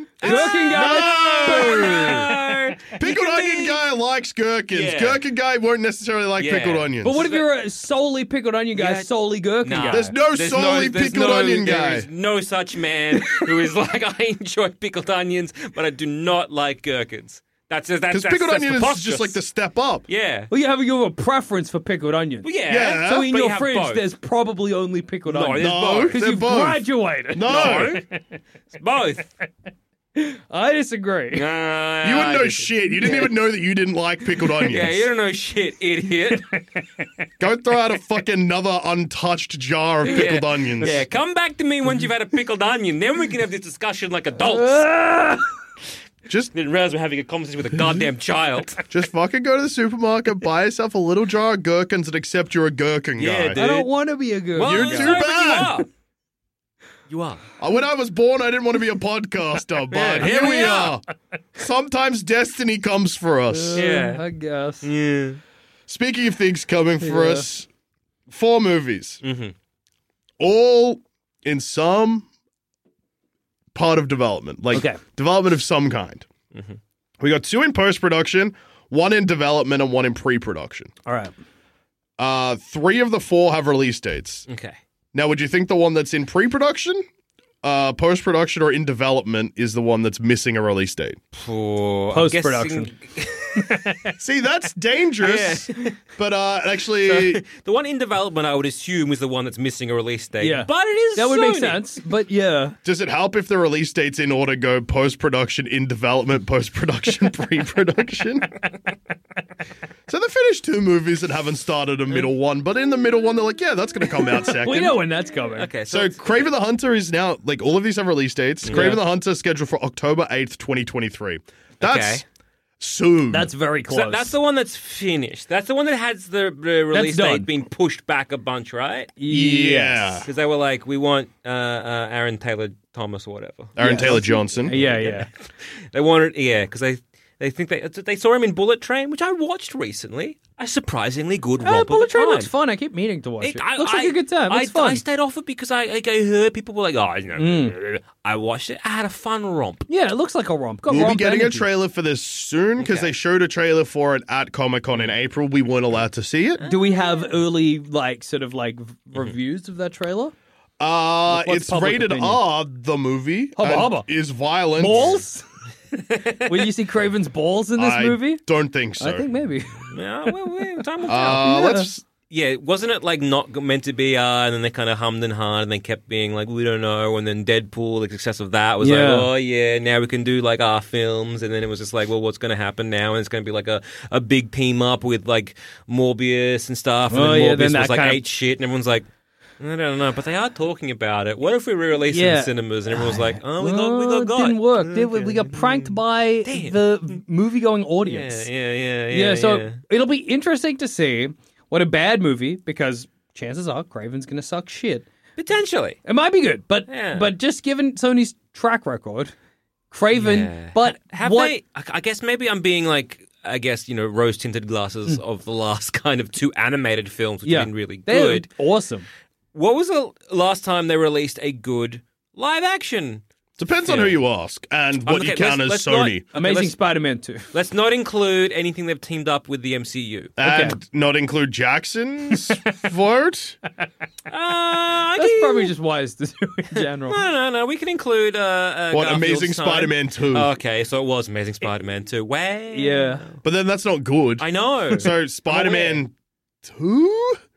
Gherkin Ah! guy. No! pickled You can onion be- guy likes gherkins. Yeah. Gherkin guy won't necessarily like Yeah. pickled onions. But what if you're a solely pickled onion guy, Yeah. solely gherkin guy? There's no solely pickled onion guy. There is no such man who is like, I enjoy pickled onions, but I do not like gherkins. That's that's Because that's pickled that's onion is preposterous. just like the step up. yeah. well, you have you have a preference for pickled onion. Well, yeah, Yeah. so in but you your have fridge, both. there's probably only pickled No, onion. there's No, both. they're you've both. graduated. No. It's both. I disagree. Nah, You wouldn't I know just- shit. You didn't even know that you didn't like pickled onions. Yeah, you don't know shit, idiot. Go throw out a fucking another untouched jar of pickled onions. Yeah, come back to me once you've had a pickled onion. Then we can have this discussion like adults. Just Didn't realize we're having a conversation with a goddamn child. just fucking go to the supermarket, buy yourself a little jar of gherkins and accept you're a gherkin Yeah, guy. dude. I don't want to be a gherkin. Well, You're no, too but bad. You are. You are. Uh, When I was born, I didn't want to be a podcaster, but Yeah, here, we are. Sometimes destiny comes for us. Yeah. Mm. I guess. Yeah. Speaking of things coming for Yeah. us, four movies, all in some part of development, like Okay. development of some kind. We got two in post production, one in development, and one in pre production. All right. Uh, three of the four have release dates. Okay. Now, would you think the one that's in pre production, uh, post production, or in development is the one that's missing a release date? For Post-production. See, that's dangerous. But uh, actually, the one in development, I would assume, is the one that's missing a release date. Yeah. But it is That would make Sony. sense. But yeah. does it help if the release dates in order go post production, in development, post production, pre production? so they finished two movies and haven't started a middle one, but in the middle one, they're like, yeah, that's going to come out second. We know when that's coming. Okay, so, So it's- Craven the Hunter is now like all of these have release dates. Craven the Hunter is scheduled for October eighth, twenty twenty three. That's Okay. soon. That's very close. so that's the one that's finished. That's the one that has the, the release done. date being pushed back a bunch, right? yeah. Because they were like, we want uh, uh, Aaron Taylor Thomas or whatever. Aaron Taylor Johnson. Yeah, yeah. They wanted, yeah, because they they think they they saw him in Bullet Train, which I watched recently. A surprisingly good Uh, romp of Bullet the Train time. looks fun. I keep meaning to watch it. It- I- looks like I- a good time. It's I, fun. I stayed off it because I like, I heard people were like, oh, you know, Mm. I watched it. I had a fun romp. yeah, it looks like a romp. Got We'll be romp getting a energy. trailer for this soon because they showed a trailer for it at Comic Con in April. We weren't allowed to see it. Do we have early, like, sort of like v- Mm-hmm. reviews of that trailer? Uh, What's it's public rated opinion? R, the movie. Hubba and hubba. Is violent. Balls? Will you see Craven's balls in this I movie? don't think so. I think maybe. Yeah, well, well, time will tell. Uh, Let's. yeah, wasn't it like not meant to be? Uh, and then they kind of hummed and hard, and they kept being like, "We don't know." And then Deadpool, the success of that was Yeah. like, "Oh yeah, now we can do like our films." And then it was just like, "Well, what's going to happen now?" And it's going to be like a, a big team up with like Morbius and stuff. And Oh, then Morbius yeah, then that was like kind of- eight shit, and everyone's like. I don't know, but they are talking about it. What if we re-release it Yeah. in cinemas and everyone's like, "Oh, we got, we Oh, got, it got." didn't work. did we? We got pranked by the movie-going Yeah, audience. yeah, yeah, yeah. Yeah, so yeah. it'll be interesting to see what a bad movie, because chances are Craven's going to suck shit. potentially, It might be good, but Yeah. but just given Sony's track record, Craven. Yeah. But Have what? they? I I guess maybe I'm being like, I guess you know, rose tinted glasses of the last kind of two animated films, which Hmm. yeah, have been really They're good. Awesome. What was the last time they released a good live action Depends on who you ask and Um, what look you at- count let's- as let's not- Sony. Okay, Amazing let's- Spider-Man 2. Let's not include anything they've teamed up with the MCU. Uh, and not include Jackson's vote. Uh, I That's can- probably just wise to do in general. No, no, no. We can include. Uh, uh, What Garfield's Amazing time. Spider-Man 2. Okay, so it was Amazing Spider-Man 2. Way. Yeah. But then that's not good. I know. So Spider-Man 2?